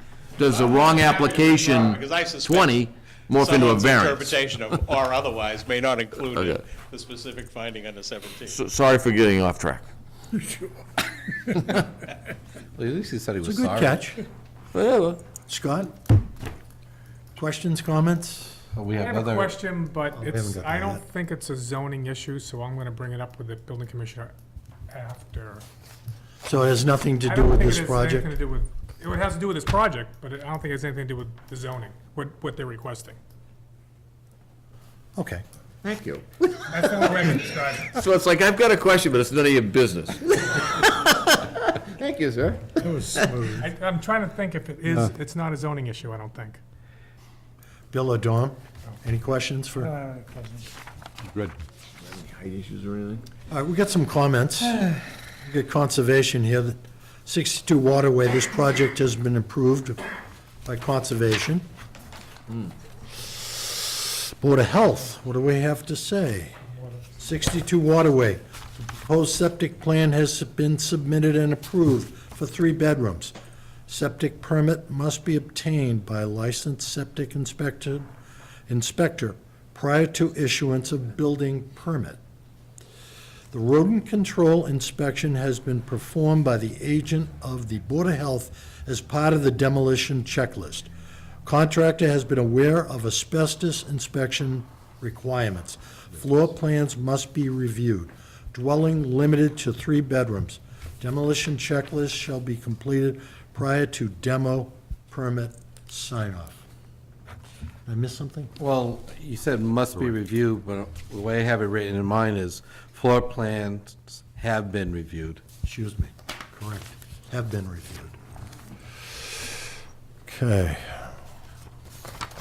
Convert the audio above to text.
Does the wrong application, Because I suspect twenty, morph into a Someone's variance? interpretation of or otherwise may not include Okay. the specific finding under 17. So- Sorry for getting off track. Well, At least he said he was It's a good sorry. catch. Whatever. Scott? Questions, comments? But We I have have a another, question, but Oh, haven't it's, got I that don't think it's a zoning issue, so I'm gonna bring it up with the building commissioner after. So it has nothing to I do don't with think it this has anything to project? do with, it would- has to do with this project, but it- I don't think it has anything to do with the zoning, what, what they're requesting. Okay. Thank you. That's the only way I can describe it. So it's like, I've got a question, but it's none of your business. Thank you, sir. I- I'm trying to think if it is, it's not a zoning issue, I don't think. Bill or Dom, any questions Uh, for, all good. Height issues or anything? right, we got some comments. We got conservation here, The 62 Waterway, this project has been approved by conservation. Board of Health, what do we have to say? 62 Waterway, the proposed septic plan has been submitted and approved for three bedrooms. Septic permit must be obtained by licensed septic inspector, inspector prior to issuance of building permit. The rodent control inspection has been performed by the agent of the Board of Health as part of the demolition checklist. Contractor has been aware of asbestos inspection requirements. Floor plans must be reviewed. Dwelling limited to three bedrooms. Demolition checklist shall be completed prior to demo permit sign-off. Did I miss something? Well, you said must be reviewed, but the way I have it written in mine is floor plans have been reviewed. Excuse me, correct, have been reviewed. Okay.